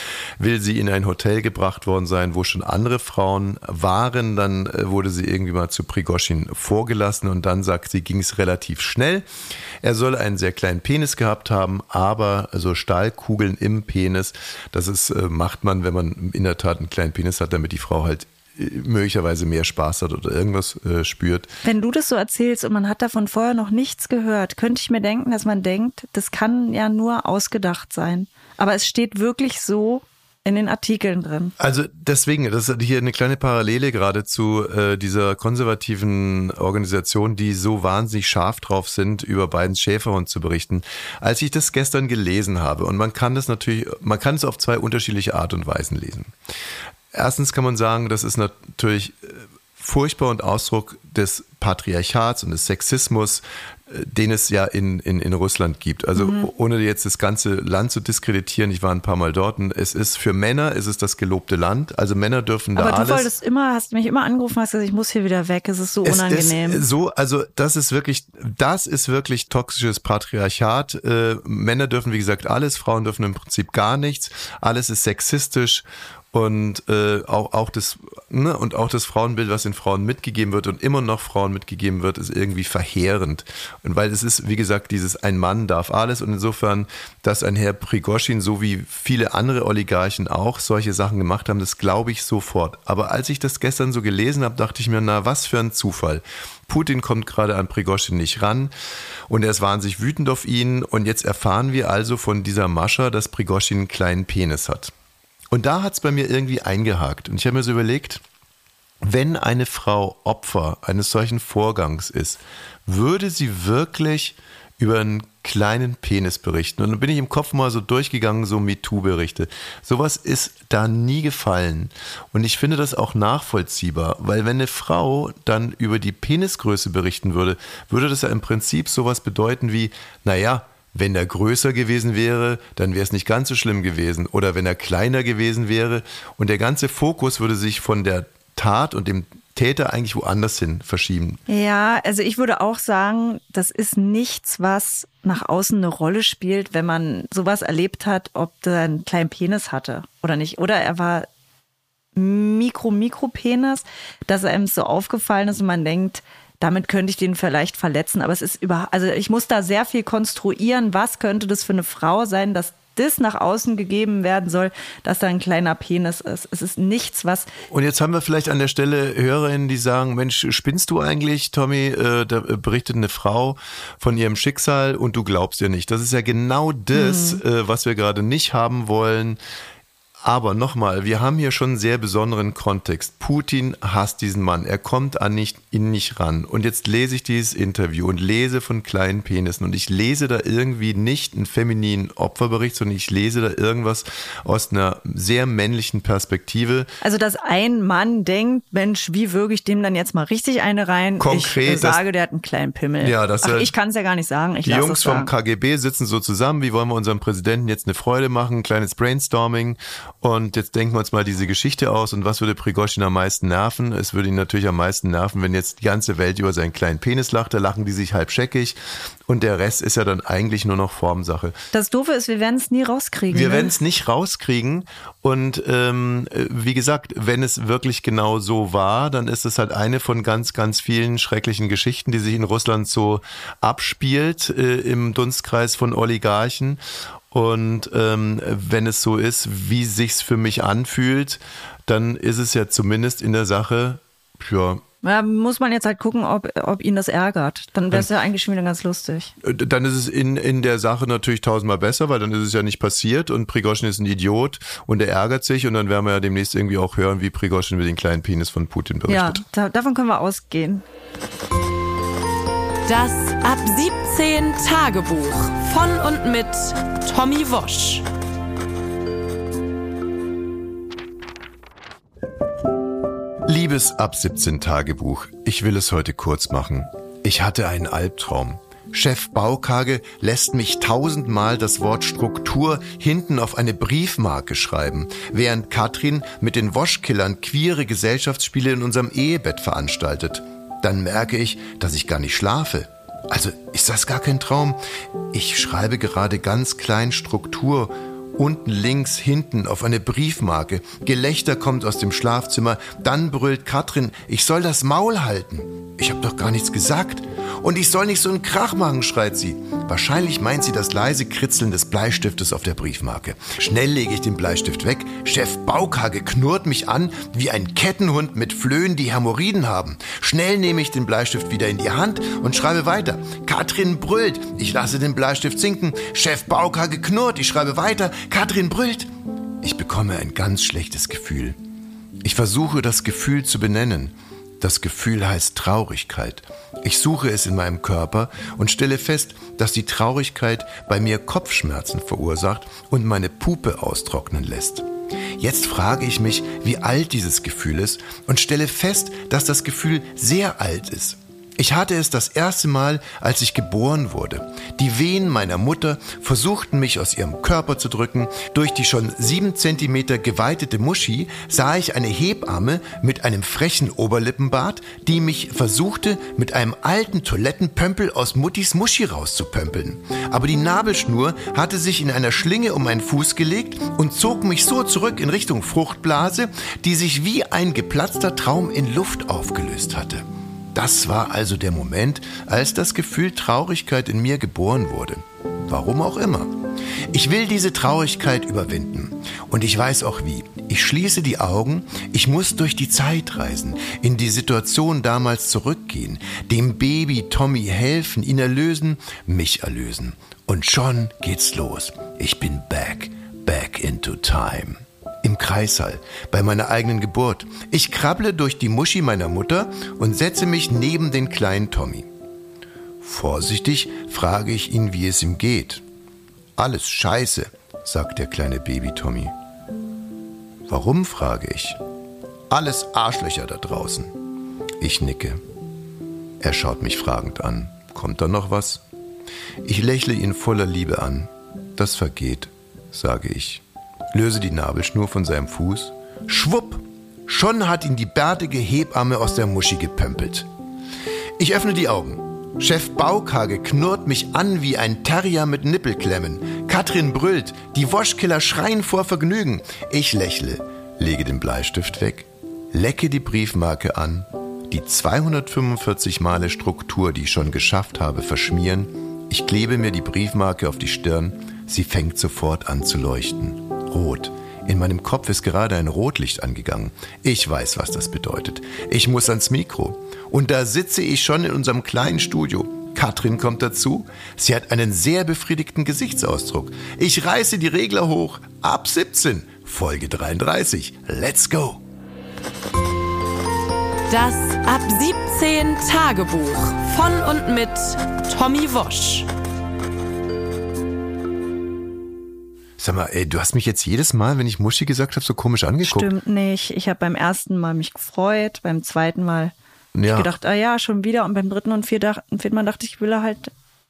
will sie in ein Hotel gebracht worden sein, wo schon andere Frauen waren. Dann äh, wurde sie irgendwie mal zu Prigoshin vorgelassen und dann sagt sie, ging es relativ schnell. Er soll einen sehr kleinen Penis gehabt haben, aber so Stahlkugeln im Penis, das ist, äh, macht man, wenn man in der Tat einen kleinen Penis hat, damit die Frau halt äh, möglicherweise mehr Spaß hat oder irgendwas äh, spürt. Wenn du das so erzählst und man hat davon vorher noch nichts gehört, könnte ich mir denken, dass man denkt, das kann ja nur ausgedacht sein. Aber es steht wirklich so in den Artikeln drin. Also deswegen, das ist hier eine kleine Parallele gerade zu äh, dieser konservativen Organisation, die so wahnsinnig scharf drauf sind, über Bidens Schäferhund zu berichten. Als ich das gestern gelesen habe, und man kann das natürlich, man kann es auf zwei unterschiedliche Art und Weisen lesen. Erstens kann man sagen, das ist natürlich äh, furchtbar und Ausdruck des Patriarchats und des Sexismus, den es ja in, in, in Russland gibt. Also ohne jetzt das ganze Land zu diskreditieren, ich war ein paar Mal dort und es ist für Männer ist es das gelobte Land. Also Männer dürfen da Aber du alles. wolltest immer, hast mich immer angerufen, hast gesagt, ich muss hier wieder weg, es ist so Es unangenehm. ist so, also das ist wirklich, das ist wirklich toxisches Patriarchat. Äh, Männer dürfen, wie gesagt, alles, Frauen dürfen im Prinzip gar nichts. Alles ist sexistisch und äh, auch, auch das ne, und auch das Frauenbild, was den Frauen mitgegeben wird und immer noch Frauen mitgegeben wird, ist irgendwie verheerend. Und weil es ist, wie gesagt, dieses ein Mann darf alles und insofern, dass ein Herr Prigoshin so wie viele andere Oligarchen auch solche Sachen gemacht haben, das glaube ich sofort. Aber als ich das gestern so gelesen habe, dachte ich mir, na was für ein Zufall. Putin kommt gerade an Prigoshin nicht ran und er ist wahnsinnig wütend auf ihn und jetzt erfahren wir also von dieser Mascha, dass Prigoshin einen kleinen Penis hat. Und da hat es bei mir irgendwie eingehakt. Und ich habe mir so überlegt, wenn eine Frau Opfer eines solchen Vorgangs ist, würde sie wirklich über einen kleinen Penis berichten. Und dann bin ich im Kopf mal so durchgegangen, so MeToo-Berichte. Sowas ist da nie gefallen. Und ich finde das auch nachvollziehbar, weil wenn eine Frau dann über die Penisgröße berichten würde, würde das ja im Prinzip sowas bedeuten wie, naja, wenn er größer gewesen wäre, dann wäre es nicht ganz so schlimm gewesen. Oder wenn er kleiner gewesen wäre. Und der ganze Fokus würde sich von der Tat und dem Täter eigentlich woanders hin verschieben. Ja, also ich würde auch sagen, das ist nichts, was nach außen eine Rolle spielt, wenn man sowas erlebt hat, ob der einen kleinen Penis hatte oder nicht. Oder er war Mikro-Mikro-Penis, dass er einem so aufgefallen ist und man denkt, damit könnte ich den vielleicht verletzen. Aber es ist über, also ich muss da sehr viel konstruieren. Was könnte das für eine Frau sein, dass das nach außen gegeben werden soll, dass da ein kleiner Penis ist. Es ist nichts, was. Und jetzt haben wir vielleicht an der Stelle Hörerinnen, die sagen: Mensch, spinnst du eigentlich, Tommy? Äh, da berichtet eine Frau von ihrem Schicksal und du glaubst ihr nicht. Das ist ja genau das, äh, was wir gerade nicht haben wollen. Aber nochmal, wir haben hier schon einen sehr besonderen Kontext. Putin hasst diesen Mann. Er kommt an nicht, ihn nicht ran. Und jetzt lese ich dieses Interview und lese von kleinen Penissen. Und ich lese da irgendwie nicht einen femininen Opferbericht, sondern ich lese da irgendwas aus einer sehr männlichen Perspektive. Also, dass ein Mann denkt, Mensch, wie würge ich dem dann jetzt mal richtig eine rein? Konkret. Ich äh, sage, der hat einen kleinen Pimmel. Ja, das Ach, ich kann es ja gar nicht sagen. Ich die Jungs vom KGB sitzen so zusammen. Wie wollen wir unserem Präsidenten jetzt eine Freude machen? Ein kleines Brainstorming. Und jetzt denken wir uns mal diese Geschichte aus und was würde Prigozhin am meisten nerven? Es würde ihn natürlich am meisten nerven, wenn jetzt die ganze Welt über seinen kleinen Penis lacht, da lachen die sich halb scheckig und der Rest ist ja dann eigentlich nur noch Formsache. Das Doofe ist, wir werden es nie rauskriegen. Wir ne? werden es nicht rauskriegen und ähm, wie gesagt, wenn es wirklich genau so war, dann ist es halt eine von ganz, ganz vielen schrecklichen Geschichten, die sich in Russland so abspielt äh, im Dunstkreis von Oligarchen und ähm, wenn es so ist, wie sich's für mich anfühlt, dann ist es ja zumindest in der Sache, ja. Ja, muss man jetzt halt gucken, ob, ob ihn das ärgert. Dann wäre es ja eigentlich schon wieder ganz lustig. Äh, dann ist es in, in der Sache natürlich tausendmal besser, weil dann ist es ja nicht passiert und Prigoschin ist ein Idiot und er ärgert sich und dann werden wir ja demnächst irgendwie auch hören, wie Prigoschin über den kleinen Penis von Putin berichtet. Ja, da, davon können wir ausgehen. Das Ab 17 Tagebuch von und mit Tommy Wosch. Liebes Ab 17 Tagebuch, ich will es heute kurz machen. Ich hatte einen Albtraum. Chef Baukage lässt mich tausendmal das Wort Struktur hinten auf eine Briefmarke schreiben, während Katrin mit den Woschkillern queere Gesellschaftsspiele in unserem Ehebett veranstaltet. Dann merke ich, dass ich gar nicht schlafe. Also ist das gar kein Traum? Ich schreibe gerade ganz klein Struktur. Unten links, hinten auf eine Briefmarke. Gelächter kommt aus dem Schlafzimmer. Dann brüllt Katrin, ich soll das Maul halten. Ich habe doch gar nichts gesagt. Und ich soll nicht so einen Krach machen, schreit sie. Wahrscheinlich meint sie das leise Kritzeln des Bleistiftes auf der Briefmarke. Schnell lege ich den Bleistift weg. Chef Baukage knurrt mich an wie ein Kettenhund mit Flöhen, die Hämorrhoiden haben. Schnell nehme ich den Bleistift wieder in die Hand und schreibe weiter. Katrin brüllt. Ich lasse den Bleistift sinken. Chef Baukage knurrt. Ich schreibe weiter. Katrin brüllt. Ich bekomme ein ganz schlechtes Gefühl. Ich versuche das Gefühl zu benennen. Das Gefühl heißt Traurigkeit. Ich suche es in meinem Körper und stelle fest, dass die Traurigkeit bei mir Kopfschmerzen verursacht und meine Pupe austrocknen lässt. Jetzt frage ich mich, wie alt dieses Gefühl ist und stelle fest, dass das Gefühl sehr alt ist. Ich hatte es das erste Mal, als ich geboren wurde. Die Wehen meiner Mutter versuchten mich aus ihrem Körper zu drücken. Durch die schon sieben Zentimeter geweitete Muschi sah ich eine Hebamme mit einem frechen Oberlippenbart, die mich versuchte, mit einem alten Toilettenpömpel aus Muttis Muschi rauszupömpeln. Aber die Nabelschnur hatte sich in einer Schlinge um meinen Fuß gelegt und zog mich so zurück in Richtung Fruchtblase, die sich wie ein geplatzter Traum in Luft aufgelöst hatte. Das war also der Moment, als das Gefühl Traurigkeit in mir geboren wurde. Warum auch immer. Ich will diese Traurigkeit überwinden. Und ich weiß auch wie. Ich schließe die Augen, ich muss durch die Zeit reisen, in die Situation damals zurückgehen, dem Baby Tommy helfen, ihn erlösen, mich erlösen. Und schon geht's los. Ich bin back, back into time im Kreissaal, bei meiner eigenen Geburt. Ich krabble durch die Muschi meiner Mutter und setze mich neben den kleinen Tommy. Vorsichtig frage ich ihn, wie es ihm geht. Alles scheiße, sagt der kleine Baby Tommy. Warum, frage ich. Alles Arschlöcher da draußen. Ich nicke. Er schaut mich fragend an. Kommt da noch was? Ich lächle ihn voller Liebe an. Das vergeht, sage ich. Löse die Nabelschnur von seinem Fuß. Schwupp! Schon hat ihn die bärtige Hebamme aus der Muschi gepömpelt. Ich öffne die Augen. Chef Baukage knurrt mich an wie ein Terrier mit Nippelklemmen. Katrin brüllt, die Woschkiller schreien vor Vergnügen. Ich lächle, lege den Bleistift weg, lecke die Briefmarke an, die 245 Male Struktur, die ich schon geschafft habe, verschmieren. Ich klebe mir die Briefmarke auf die Stirn. Sie fängt sofort an zu leuchten. Rot. In meinem Kopf ist gerade ein Rotlicht angegangen. Ich weiß, was das bedeutet. Ich muss ans Mikro. Und da sitze ich schon in unserem kleinen Studio. Katrin kommt dazu. Sie hat einen sehr befriedigten Gesichtsausdruck. Ich reiße die Regler hoch. Ab 17. Folge 33. Let's go. Das Ab 17 Tagebuch von und mit Tommy Wosch. Sag mal, ey, du hast mich jetzt jedes Mal, wenn ich Muschi gesagt habe, so komisch angeguckt. Stimmt nicht. Ich habe beim ersten Mal mich gefreut, beim zweiten Mal Ja. ich gedacht, ah ja, schon wieder. Und beim dritten und vierten, vierten Mal dachte ich, ich will halt